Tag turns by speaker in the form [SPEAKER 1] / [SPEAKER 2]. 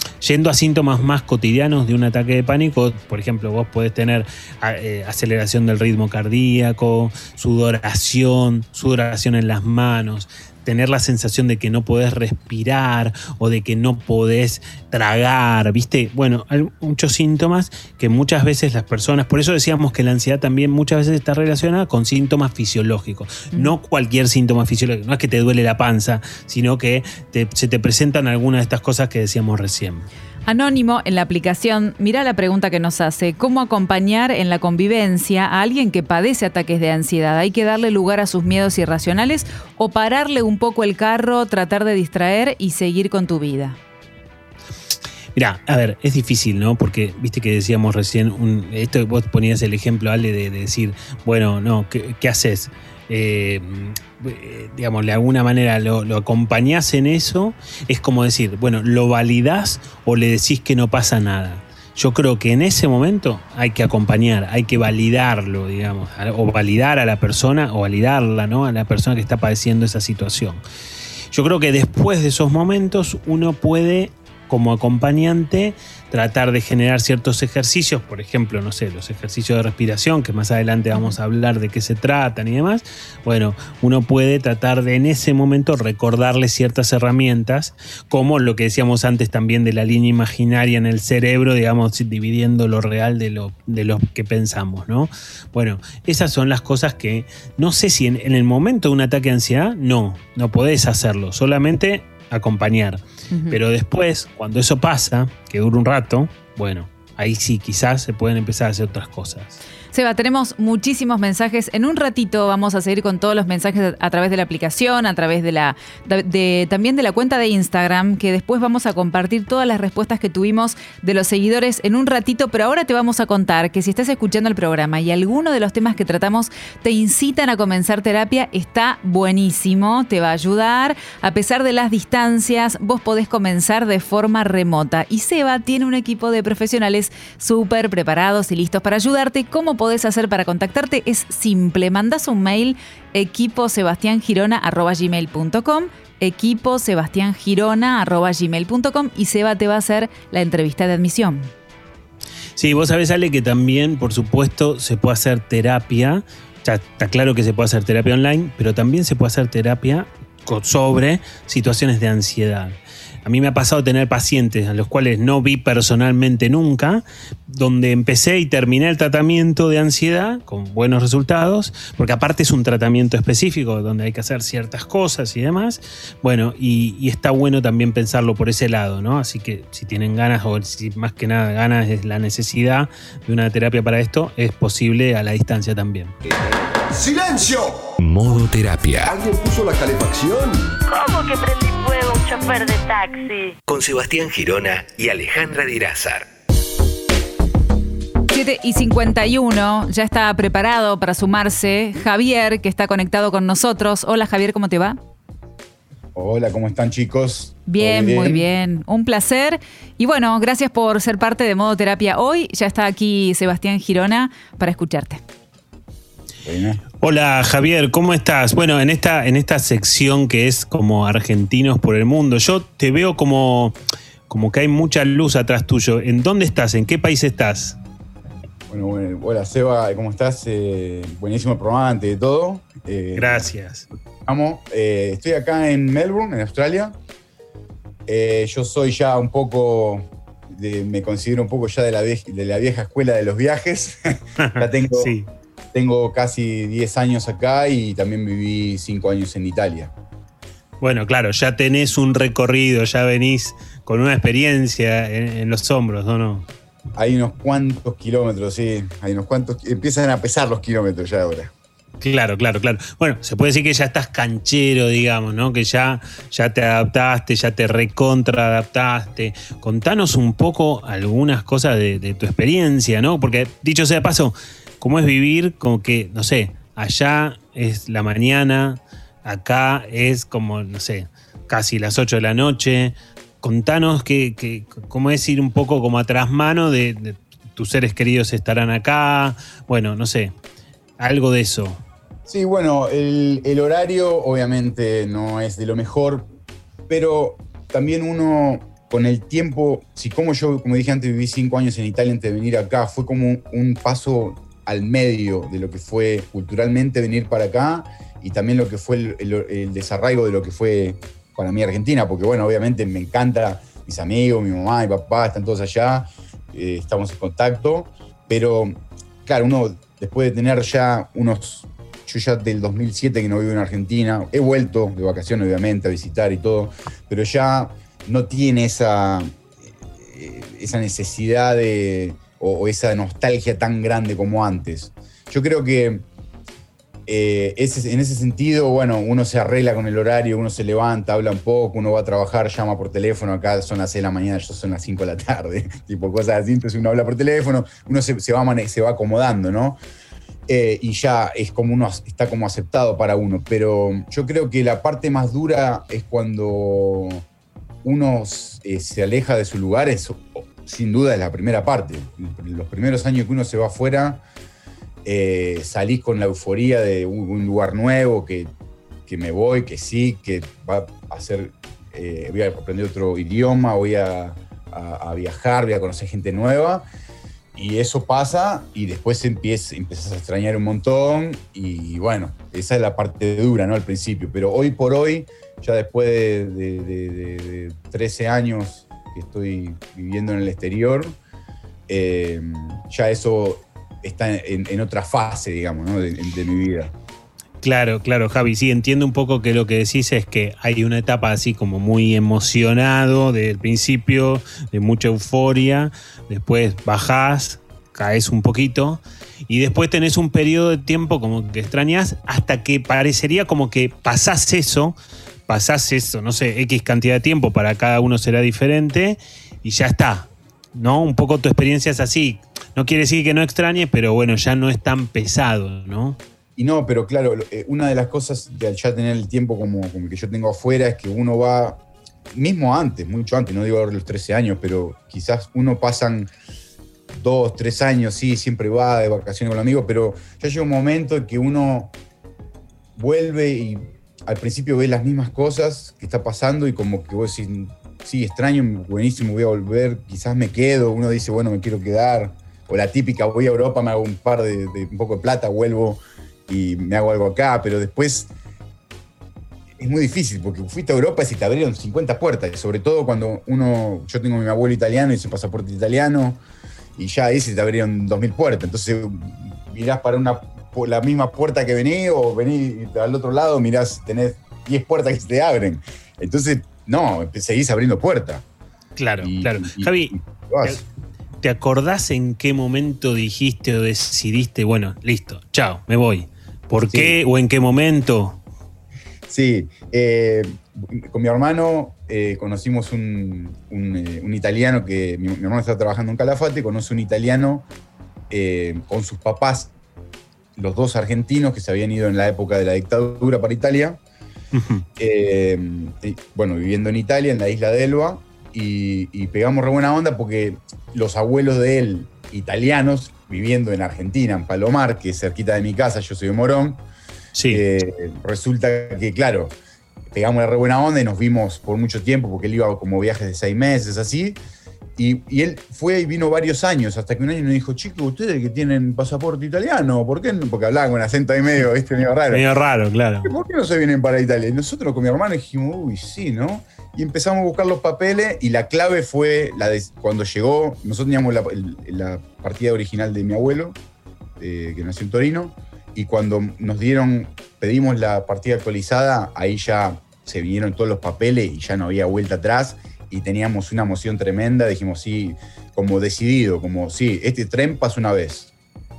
[SPEAKER 1] Yendo a síntomas más cotidianos de un ataque de pánico, por ejemplo, vos podés tener eh, aceleración del ritmo cardíaco, sudoración, sudoración en las manos, tener la sensación de que no podés respirar o de que no podés tragar, ¿viste? Bueno, hay muchos síntomas que muchas veces las personas, por eso decíamos que la ansiedad también muchas veces está relacionada con síntomas fisiológicos. No cualquier síntoma fisiológico, no es que te duele la panza, sino que te- se te presentan algunas de estas cosas que decíamos recién.
[SPEAKER 2] Anónimo en la aplicación, mira la pregunta que nos hace, ¿cómo acompañar en la convivencia a alguien que padece ataques de ansiedad? ¿Hay que darle lugar a sus miedos irracionales o pararle un poco el carro, tratar de distraer y seguir con tu vida?
[SPEAKER 1] Mira, a ver, es difícil, ¿no? Porque viste que decíamos recién, un- esto vos ponías el ejemplo, Ale, de, de decir, bueno, no, ¿qué, haces? Eh, eh, digamos, de alguna manera lo, lo acompañás en eso, es como decir, bueno, ¿lo validás o le decís que no pasa nada? Yo creo que en ese momento hay que acompañar, hay que validarlo, digamos, o validar a la persona o validarla, ¿no? A la persona que está padeciendo esa situación. Yo creo que después de esos momentos uno puede, como acompañante, tratar de generar ciertos ejercicios, por ejemplo, no sé, los ejercicios de respiración, que más adelante vamos a hablar de qué se tratan y demás. Bueno, uno puede tratar de en ese momento recordarle ciertas herramientas, como lo que decíamos antes también de la línea imaginaria en el cerebro, digamos, dividiendo lo real de lo, de lo que pensamos, ¿no? Bueno, esas son las cosas que no sé si en, en el momento de un ataque de ansiedad, no, no podés hacerlo, solamente acompañar. Pero después, cuando eso pasa, que dura un rato, bueno, ahí sí, quizás se pueden empezar a hacer otras cosas.
[SPEAKER 2] Seba, tenemos muchísimos mensajes. En un ratito vamos a seguir con todos los mensajes a través de la aplicación, a través de la también de la cuenta de Instagram, que después vamos a compartir todas las respuestas que tuvimos de los seguidores en un ratito, pero ahora te vamos a contar que si estás escuchando el programa y alguno de los temas que tratamos te incitan a comenzar terapia, está buenísimo, te va a ayudar. A pesar de las distancias, vos podés comenzar de forma remota. Y Seba tiene un equipo de profesionales súper preparados y listos para ayudarte. ¿Cómo podés hacer para contactarte? Es simple, mandás un mail equiposebastiangirona.gmail.com equiposebastiangirona.gmail.com y Seba te va a hacer la entrevista de admisión.
[SPEAKER 1] Sí, vos sabés, Ale, que también, por supuesto, se puede hacer terapia. Ya está claro que se puede hacer terapia online, pero también se puede hacer terapia sobre situaciones de ansiedad. A mí me ha pasado tener pacientes a los cuales no vi personalmente nunca, donde empecé y terminé el tratamiento de ansiedad con buenos resultados, porque aparte es un tratamiento específico donde hay que hacer ciertas cosas y demás. Bueno, y, y está bueno también pensarlo por ese lado, ¿no? Así que si tienen ganas, o si más que nada ganas es la necesidad de una terapia para esto, es posible a la distancia también.
[SPEAKER 3] ¡Silencio!
[SPEAKER 4] Modo terapia.
[SPEAKER 3] ¿Alguien puso la calefacción?
[SPEAKER 5] ¿Cómo que prendí chofer de taxi?
[SPEAKER 4] Con Sebastián Girona y Alejandra Dirázar.
[SPEAKER 2] 7 y 51, ya está preparado para sumarse Javier, que está conectado con nosotros. Hola Javier, ¿cómo te va?
[SPEAKER 6] Hola, ¿cómo están chicos?
[SPEAKER 2] Bien, muy bien. Un placer. Y bueno, gracias por ser parte de Modo Terapia hoy. Ya está aquí Sebastián Girona para escucharte.
[SPEAKER 1] Hola Javier, ¿cómo estás? Bueno, en esta, en esta sección que es como argentinos por el mundo, yo te veo como, como que hay mucha luz atrás tuyo. ¿En dónde estás? ¿En qué país estás?
[SPEAKER 6] Bueno, bueno hola Seba, ¿cómo estás? Eh, buenísimo programa ante de todo.
[SPEAKER 1] Eh, Gracias.
[SPEAKER 6] Vamos, eh, estoy acá en Melbourne, en Australia. Yo soy ya un poco, de- me considero un poco ya de la, vie- de la vieja escuela de los viajes. ya tengo,
[SPEAKER 1] Sí.
[SPEAKER 6] Tengo casi 10 años acá y también viví 5 años en Italia.
[SPEAKER 1] Bueno, claro, ya tenés un recorrido, ya venís con una experiencia en, en los hombros, ¿no? no?
[SPEAKER 6] Hay unos cuantos kilómetros, sí. Hay unos cuantos. Empiezan a pesar los kilómetros ya ahora.
[SPEAKER 1] Claro, claro, claro. Bueno, se puede decir que ya estás canchero, digamos, ¿no? Que ya, ya te adaptaste, ya te recontra adaptaste. Contanos un poco algunas cosas de, de tu experiencia, ¿no? Porque dicho sea de paso, ¿cómo es vivir como que, no sé, allá es la mañana, acá es como, no sé, casi las 8 de la noche? Contanos que, cómo es ir un poco como atrás mano de, tus seres queridos estarán acá. Bueno, no sé, algo de eso.
[SPEAKER 6] Sí, bueno, el, horario obviamente no es de lo mejor, pero también uno con el tiempo, si como yo, como dije antes, viví cinco años en Italia antes de venir acá, fue como un paso al medio de lo que fue culturalmente venir para acá y también lo que fue el, desarraigo de lo que fue para mí Argentina, porque bueno, obviamente me encanta mis amigos, mi mamá, mi papá, están todos allá, eh, estamos en contacto, pero claro, uno después de tener ya unos, yo ya del 2007 que no vivo en Argentina, he vuelto de vacaciones obviamente a visitar y todo, pero ya no tiene esa, eh, esa necesidad de, o, esa nostalgia tan grande como antes. Yo creo que eh, en ese sentido, bueno, uno se arregla con el horario, uno se levanta, habla un poco, uno va a trabajar, llama por teléfono, acá son las 6 de la mañana, yo son las 5 de la tarde, tipo cosas así, entonces uno habla por teléfono, uno se, se va, se va acomodando, ¿no? Eh, y ya es como uno está como aceptado para uno, pero yo creo que la parte más dura es cuando uno eh, se aleja de su lugar, es, sin duda es la primera parte. Los primeros años que uno se va afuera, eh, salís con la euforía de un, lugar nuevo, que, que me voy, que sí, que va a hacer, eh, voy a aprender otro idioma, voy a, a- viajar, voy a conocer gente nueva. Y eso pasa y después empiezas, empiezas a extrañar un montón y bueno, esa es la parte dura, ¿no? Al principio. Pero hoy por hoy, ya después de, de- de- de- de 13 años que estoy viviendo en el exterior, eh, ya eso está en, otra fase, digamos, ¿no? de, mi vida.
[SPEAKER 1] Claro, claro, Javi, sí, entiendo un poco que lo que decís es que hay una etapa así como muy emocionado desde el principio, de mucha euforia, después bajás, caes un poquito y después tenés un periodo de tiempo como que extrañas hasta que parecería como que pasás eso, pasás eso, no sé, X cantidad de tiempo, para cada uno será diferente y ya está, ¿no? Un poco tu experiencia es así. No quiere decir que no extrañes, pero bueno, ya no es tan pesado, ¿no?
[SPEAKER 6] Y no, pero claro, eh, una de las cosas de ya tener el tiempo como, que yo tengo afuera es que uno va, mismo antes, mucho antes, no digo ahora los 13 años, pero quizás uno pasan dos, tres años, sí, siempre va de vacaciones con amigos, pero ya llega un momento en que uno vuelve y al principio ve las mismas cosas que está pasando y como que vos decís, sí, extraño, buenísimo, voy a volver, quizás me quedo, uno dice, bueno, me quiero quedar, o la típica, voy a Europa, me hago un par de, de- un poco de plata, vuelvo y me hago algo acá, pero después es muy difícil, porque fuiste a Europa y se te abrieron 50 puertas, y sobre todo cuando uno, yo tengo a mi abuelo italiano su pasaporte italiano, y ya ahí se te abrieron 2.000 puertas, entonces mirás para una, por la misma puerta que vení, o vení al otro lado, mirás, tenés 10 puertas que se te abren, entonces, no, seguís abriendo puertas.
[SPEAKER 1] Claro, claro. Javi. ¿te acordás en qué momento dijiste o decidiste, bueno, listo, chao, me voy? ¿Por
[SPEAKER 6] Sí.
[SPEAKER 1] qué o en qué momento?
[SPEAKER 6] Sí, eh, con mi hermano eh, conocimos un, un, eh, un italiano que mi, mi hermano estaba trabajando en Calafate, conoce un italiano con sus papás, los dos argentinos que se habían ido en la época de la dictadura para Italia. Eh, y, bueno, viviendo en Italia, en la isla de Elba, y, y pegamos re buena onda porque los abuelos de él, italianos, viviendo en Argentina, en Palomar, que es cerquita de mi casa, yo soy de Morón, eh, resulta que, claro, pegamos la re buena onda y nos vimos por mucho tiempo, porque él iba como viajes de seis meses, así. Y, y él fue y vino varios años, hasta que un año nos dijo, chicos, ustedes que tienen pasaporte italiano, ¿por qué? Porque hablaban con acento ahí medio, ¿viste? Medio raro.
[SPEAKER 1] Medio raro, claro.
[SPEAKER 6] ¿Por qué no se vienen para Italia? Y nosotros con mi hermano dijimos, uy, sí, ¿no? Y empezamos a buscar los papeles y la clave fue la de cuando llegó, nosotros teníamos la partida original de mi abuelo, eh, que nació en Torino, y cuando nos dieron, pedimos la partida actualizada, ahí ya se vinieron todos los papeles y ya no había vuelta atrás y teníamos una emoción tremenda, dijimos, sí, como decidido, como, sí, este tren pasa una vez.